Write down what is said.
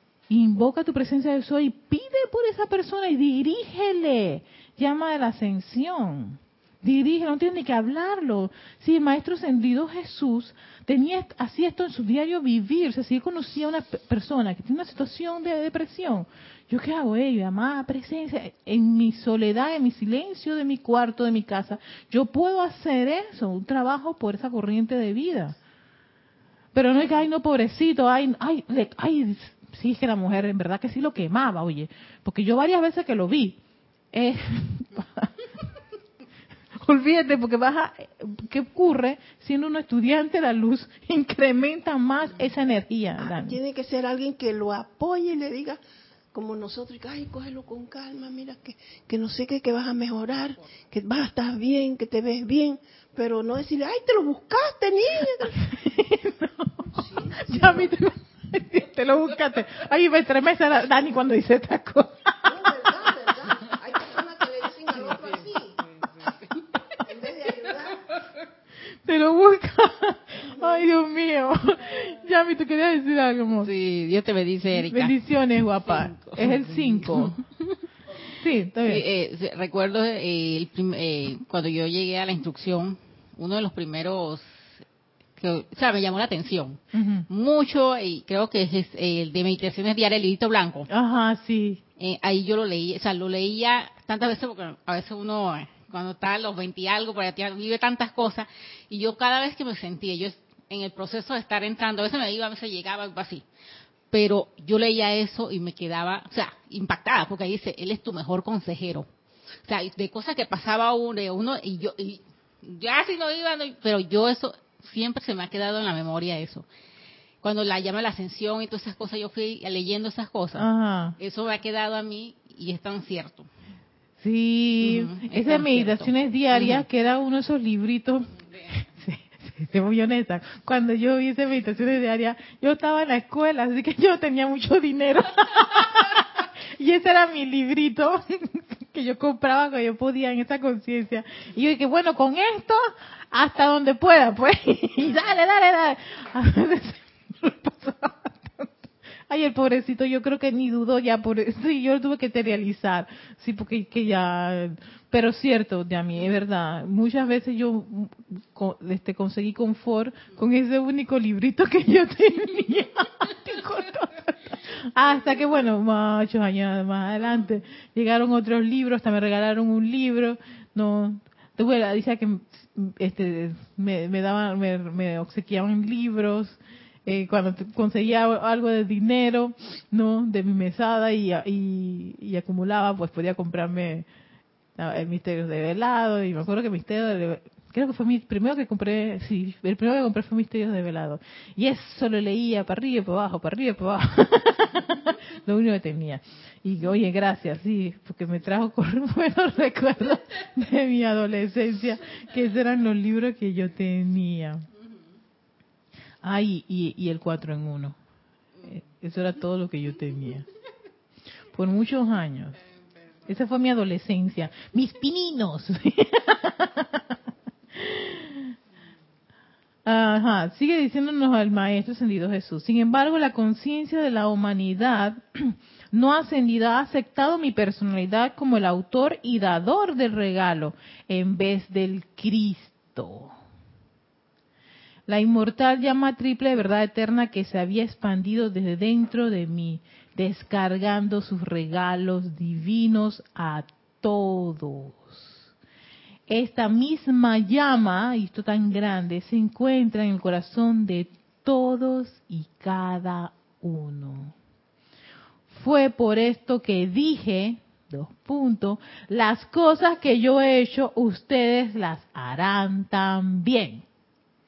invoca tu presencia de soy, pide por esa persona y dirígele llama a la ascensión dirige, no tiene ni que hablarlo. Sí, el Maestro Ascendido Jesús tenía así esto en su diario vivir. O sea, si él conocía a una persona que tiene una situación de depresión, ¿yo qué hago? Ella, amada presencia, en mi soledad, en mi silencio de mi cuarto, de mi casa, yo puedo hacer eso, un trabajo por esa corriente de vida. Pero no es que, ay, no, pobrecito, ay, ay, ay, sí, es que la mujer en verdad que sí lo quemaba, oye, porque yo varias veces que lo vi, eh, Olvídate, porque baja, ¿qué ocurre? Siendo un estudiante, la luz incrementa más esa energía. Ah, tiene que ser alguien que lo apoye y le diga, como nosotros, ay, cógelo con calma, mira que, que no sé qué, que vas a mejorar, que vas a estar bien, que te ves bien, pero no decirle, ay, te lo buscaste, niña. ya a te, te, lo buscaste. Ay, me estremece Dani cuando dice esta cosa. Te lo busca. Ay, Dios mío. Yami, ¿tú querías decir algo, Sí, Dios te bendice, Erika. Bendiciones, guapa. Es el 5. sí, está bien. Eh, recuerdo eh, eh, cuando yo llegué a la instrucción, uno de los primeros que, o sea, me llamó la atención mucho y creo que es el de meditaciones diarias, el librito blanco. Ajá, sí. ahí yo lo leí, o sea, lo leía tantas veces porque a veces uno cuando está a los 20 y algo, por allá vive tantas cosas, y yo cada vez que me sentía, yo en el proceso de estar entrando, a veces me iba, a veces llegaba, algo así, pero yo leía eso y me quedaba, o sea, impactada, porque ahí dice, él es tu mejor consejero. O sea, de cosas que pasaba uno, uno y yo, y ya si no iba, pero yo eso, siempre se me ha quedado en la memoria eso cuando la llama la ascensión y todas esas cosas, yo fui leyendo esas cosas. Eso me ha quedado a mí y es tan cierto. Sí, esas meditaciones diarias, que era uno de esos libritos. Sí, muy honesta. Cuando yo hice meditaciones diarias, yo estaba en la escuela, así que yo tenía mucho dinero. y ese era mi librito que yo compraba cuando yo podía en esa conciencia. Y yo dije, bueno, con esto, hasta donde pueda, pues. y dale, dale, dale. Ay, el pobrecito, yo creo que ni dudó ya por sí, yo lo tuve que realizar, sí, porque que ya, pero cierto, de a mí, es verdad, muchas veces yo este, conseguí confort con ese único librito que yo tenía. hasta que, bueno, muchos años más adelante, llegaron otros libros, hasta me regalaron un libro, no, bueno, dice que este, me, me daban, me obsequiaban libros, eh, cuando conseguía algo de dinero, ¿no? De mi mesada y, acumulaba, pues podía comprarme el misterio de velado y me acuerdo que misterio de creo que fue mi primero que compré, sí, el primero que compré fue Misterios de Velado. Y eso lo leía para arriba y para abajo, para arriba y para abajo. lo único que tenía. Y oye, gracias, sí, porque me trajo buenos recuerdos de mi adolescencia, que esos eran los libros que yo tenía. Ah, y, y el 4 en 1. Eh, eso era todo lo que yo tenía. Por muchos años. Esa fue mi adolescencia. Mis pininos. Ajá, sigue diciéndonos al Maestro Ascendido Jesús. Sin embargo, la conciencia de la humanidad no ascendida ha aceptado mi personalidad como el autor y dador del regalo en vez del Cristo. La inmortal llama triple de verdad eterna que se había expandido desde dentro de mí, descargando sus regalos divinos a todos esta misma llama, y esto tan grande, se encuentra en el corazón de todos y cada uno. Fue por esto que dije, dos puntos, las cosas que yo he hecho, ustedes las harán también.